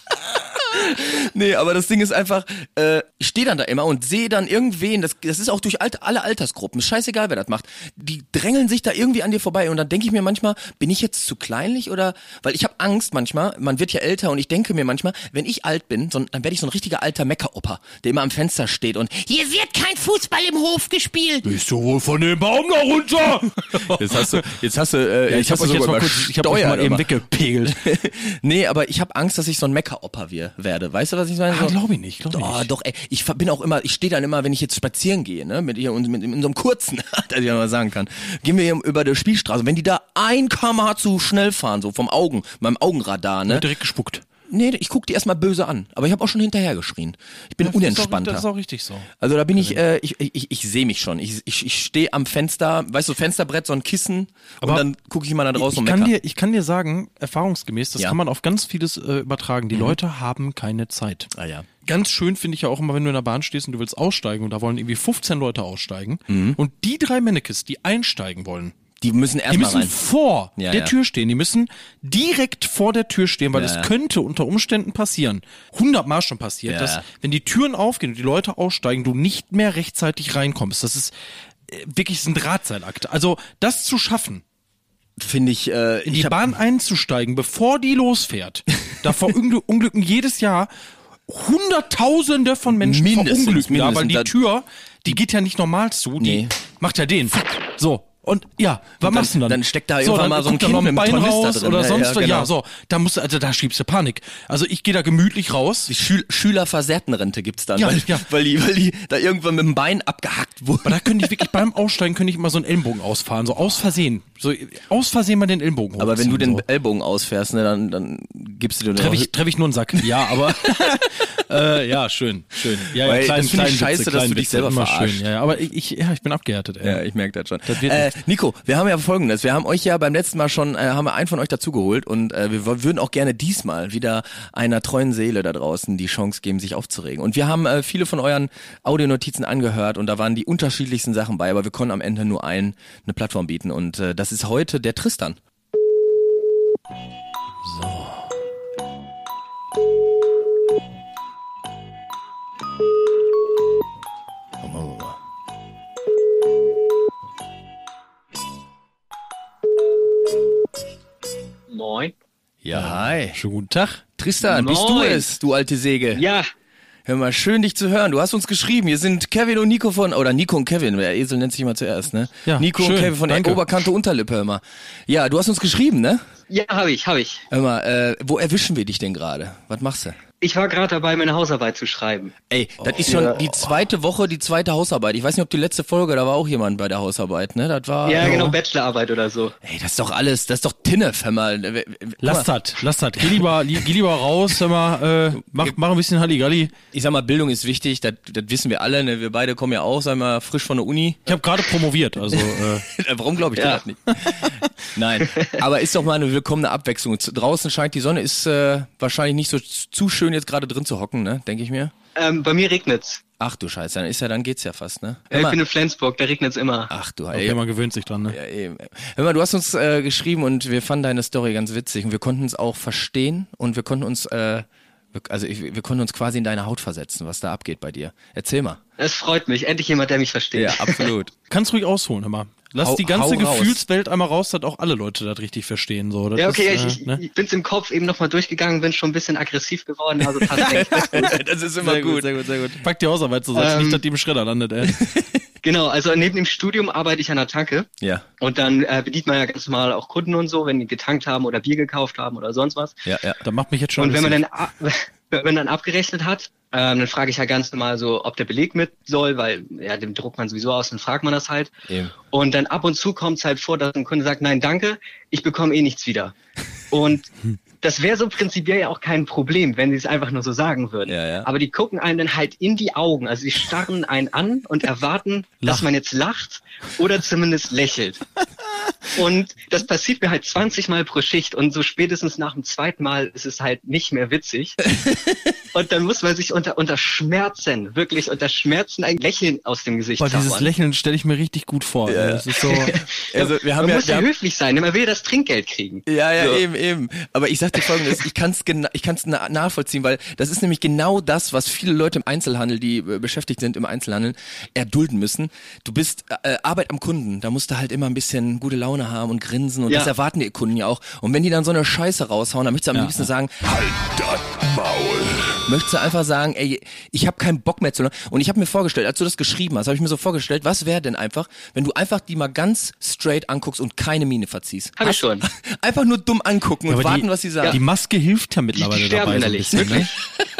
Nee, aber das Ding ist einfach, äh, ich stehe dann da immer und sehe dann irgendwen, das, das ist auch durch alt, alle Altersgruppen, ist scheißegal, wer das macht. Die drängeln sich da irgendwie an dir vorbei und dann denke ich mir manchmal, bin ich jetzt zu kleinlich oder, weil ich habe Angst manchmal, man wird ja älter und ich denke mir manchmal, wenn ich alt bin, so, ein- dann werde ich so ein richtiger alter Meckeropa, der immer am Fenster steht und hier wird kein Fußball im Hof gespielt. Bist du wohl von dem Baum da runter? Jetzt hast du, jetzt hast du, äh, Ja, ich habe euch jetzt mal kurz, ich habe euch mal eben weggepegelt. nee, aber ich habe Angst, dass ich so ein Meckeropper wir- werde. Weißt du, was ich meine? Ah, So- glaub ich nicht, glaub ich oh, nicht. Doch, ey, ich ver- bin auch immer, ich stehe dann immer, wenn ich jetzt spazieren gehe, ne, mit ihr und mit in so einem kurzen, dass ich ja mal sagen kann, gehen wir hier über der Spielstraße. Wenn die da ein kmh zu schnell fahren, so vom Augen, meinem Augenradar, ne? Direkt gespuckt. Nee, ich guck die erstmal böse an. Aber ich habe auch schon hinterher geschrien. Ich bin unentspannter. Das ist auch richtig so. Also da bin ich, äh, ich, ich, ich, ich sehe mich schon. Ich, ich, ich stehe am Fenster, weißt du, Fensterbrett, so ein Kissen und Aber dann gucke ich mal da draußen ich und kann, mecker. dir, ich kann dir sagen, erfahrungsgemäß, das Ja. kann man auf ganz vieles äh, übertragen. Die Leute haben keine Zeit. Ah ja. Ganz schön finde ich ja auch immer, wenn du in der Bahn stehst und du willst aussteigen und da wollen irgendwie 15 Leute aussteigen und die drei Männekes, die einsteigen wollen, Die müssen die erstmal müssen rein. vor Ja, der ja. Tür stehen. Die müssen direkt vor der Tür stehen, weil Ja, es ja. könnte unter Umständen passieren. Hundertmal schon passiert, Ja, dass ja. wenn die Türen aufgehen und die Leute aussteigen, du nicht mehr rechtzeitig reinkommst. Das ist äh, wirklich ein Drahtseilakt. Also das zu schaffen, Finde ich, äh, in ich die hab- Bahn einzugsteigen, bevor die losfährt. Davor Ungl- unglücken jedes Jahr Hunderttausende von Menschen Mindestens, verunglücken, da, weil mindestens. die Da- Tür, die geht ja nicht normal zu, die Nee. macht ja den. So. Und ja, was machst du denn dann? dann steckt da irgendwann mal so ein guckt da Kind noch mit einem Bein Tornister raus drin. oder Ja, sonst ja, was. genau. Ja, so, da musst du, also da schiebst du Panik. Also ich gehe da gemütlich raus. die Schül Schülerversehrtenrente gibt's dann, Ja, weil, ja. weil die, weil die da irgendwann mit dem Bein abgehackt wurden. Aber da könnte ich wirklich beim Aussteigen könnte ich immer so einen Ellenbogen ausfahren, so aus Versehen, so aus Versehen mal den Ellenbogen Aber wenn du hochziehen, den so. Ellbogen ausfährst, ne, dann, dann gibst du dir Treffe ich, treff ich nur einen Sack. Ja, aber äh, ja, schön, schön. Ja, Weil klein- das finde ich kleinen scheiße, dass kleinen du dich Witze, selber immer verarscht. Schön. Ja, ja, aber ich, ich, ja, ich bin abgehärtet. Ey. Ja, ich merke das schon. wird äh, Nico, wir haben ja folgendes. Wir haben euch ja beim letzten Mal schon, äh, haben wir einen von euch dazugeholt und äh, wir w- würden auch gerne diesmal wieder einer treuen Seele da draußen die Chance geben, sich aufzuregen. Und wir haben äh, viele von euren Audionotizen angehört und da waren die unterschiedlichsten Sachen bei, aber wir konnten am Ende nur einen eine Plattform bieten und äh, das ist heute der Tristan. So. Machen wir mal. Moin. Ja, hi. Schönen guten Tag. Tristan, bist du Moin. es, du alte Säge? Ja, Hör mal, schön dich zu hören. Du hast uns geschrieben. Hier sind Kevin und Nico von, oder Nico und Kevin, der Esel nennt sich immer zuerst, ne? Ja, Nico schön, und Kevin von der danke. Oberkante Unterlippe, hör mal. Ja, du hast uns geschrieben, ne? ja, habe ich, habe ich. Hör mal, äh, wo erwischen wir dich denn gerade? Was machst du? Ich war gerade dabei, meine Hausarbeit zu schreiben. Ey, das ist schon die zweite Woche, die zweite Hausarbeit. Ich weiß nicht, ob die letzte Folge, da war auch jemand bei der Hausarbeit, ne? Das war. ja, genau, Bachelorarbeit oder so. Ey, das ist doch alles, das ist doch Tinnef, hör mal. Guck mal, Lass das, lass das. Geh lieber, li, geh lieber raus, sag mal, äh, mach, mach ein bisschen Halligalli. Ich sag mal, Bildung ist wichtig, das, das wissen wir alle, ne? Wir beide kommen ja auch, sagen wir, frisch von der Uni. Ich habe gerade promoviert, also äh, Warum glaube ich Ja. das nicht? Nein, aber ist doch mal eine willkommene Abwechslung. Z- Draußen scheint die Sonne, ist äh, wahrscheinlich nicht so z- zu schön jetzt gerade drin zu hocken, ne? Denke ich mir. Ähm, bei mir regnet's. Ach du Scheiße, dann ist ja, dann geht's ja fast, ne? Äh, Hör ich bin mal, in Flensburg, da regnet's immer. ach du okay, Heilige. man gewöhnt sich dran. Ne? Ja, eben. Hör mal, du hast uns äh, geschrieben und wir fanden deine Story ganz witzig und wir konnten es auch verstehen und wir konnten uns, äh, wir- also ich, wir konnten uns quasi in deine Haut versetzen, was da abgeht bei dir. Erzähl mal. Es freut mich, endlich jemand, der mich versteht. absolut. Kannst ruhig ausholen, hör mal. Lass Hau- die ganze hau raus. Gefühlswelt einmal raus, dass auch alle Leute das richtig verstehen. So. Das Ja, okay, ist, ja, äh, ich, ich, ne? ich bin's im Kopf eben nochmal durchgegangen, bin schon ein bisschen aggressiv geworden, also passt echt. das ist immer Sehr gut, gut. Sehr gut, sehr gut. Pack die Hausarbeit zusammen, Ähm, nicht, dass die im Schredder landet, ey. Genau, also neben dem Studium arbeite ich an der Tanke. Ja, Und dann äh, bedient man ja ganz normal auch Kunden und so, wenn die getankt haben oder Bier gekauft haben oder sonst was. ja, ja. Da macht mich jetzt schon Und wenn man aggressiv. dann, ab- wenn man dann abgerechnet hat, ähm, dann frage ich ja ganz normal so, ob der Beleg mit soll, weil ja, dem druckt man sowieso aus, dann fragt man das halt. Eben. Und dann ab und zu kommt es halt vor, dass ein Kunde sagt, nein, danke, ich bekomme eh nichts wieder. Und das wäre so prinzipiell ja auch kein Problem, wenn sie es einfach nur so sagen würden. Ja, ja. Aber die gucken einen dann halt in die Augen. Also sie starren einen an und erwarten, dass man jetzt lacht oder zumindest lächelt. Und das passiert mir halt 20 Mal pro Schicht und so spätestens nach dem zweiten Mal ist es halt nicht mehr witzig. Und dann muss man sich unter, unter Schmerzen, wirklich unter Schmerzen ein Lächeln aus dem Gesicht Boah, dieses zaubern. Lächeln stelle ich mir richtig gut vor. ne? Das ist so, Also, wir haben man ja, muss wir ja haben, höflich sein, denn man will das Trinkgeld kriegen. Ja, ja, So. eben, eben. Aber ich sag dir folgendes, ich kann's gena- ich kann's na nachvollziehen, weil das ist nämlich genau das, was viele Leute im Einzelhandel, die äh, beschäftigt sind im Einzelhandel, erdulden müssen. Du bist äh, Arbeit am Kunden, da musst du halt immer ein bisschen gute Laune haben und grinsen und Ja. das erwarten die Kunden ja auch. Und wenn die dann so eine Scheiße raushauen, dann möchtest du am liebsten sagen, Halt möchtest du einfach sagen, ey, ich habe keinen Bock mehr zu lang. Und ich habe mir vorgestellt, als du das geschrieben hast, habe ich mir so vorgestellt, was wäre denn einfach, wenn du einfach die mal ganz straight anguckst und keine Miene verziehst. Hab ich Hast- schon. Einfach nur dumm angucken und Aber warten, die, was sie sagen. Die Maske hilft ja Die, mittlerweile die dabei so sterben ein innerlich, bisschen. Ne? wirklich.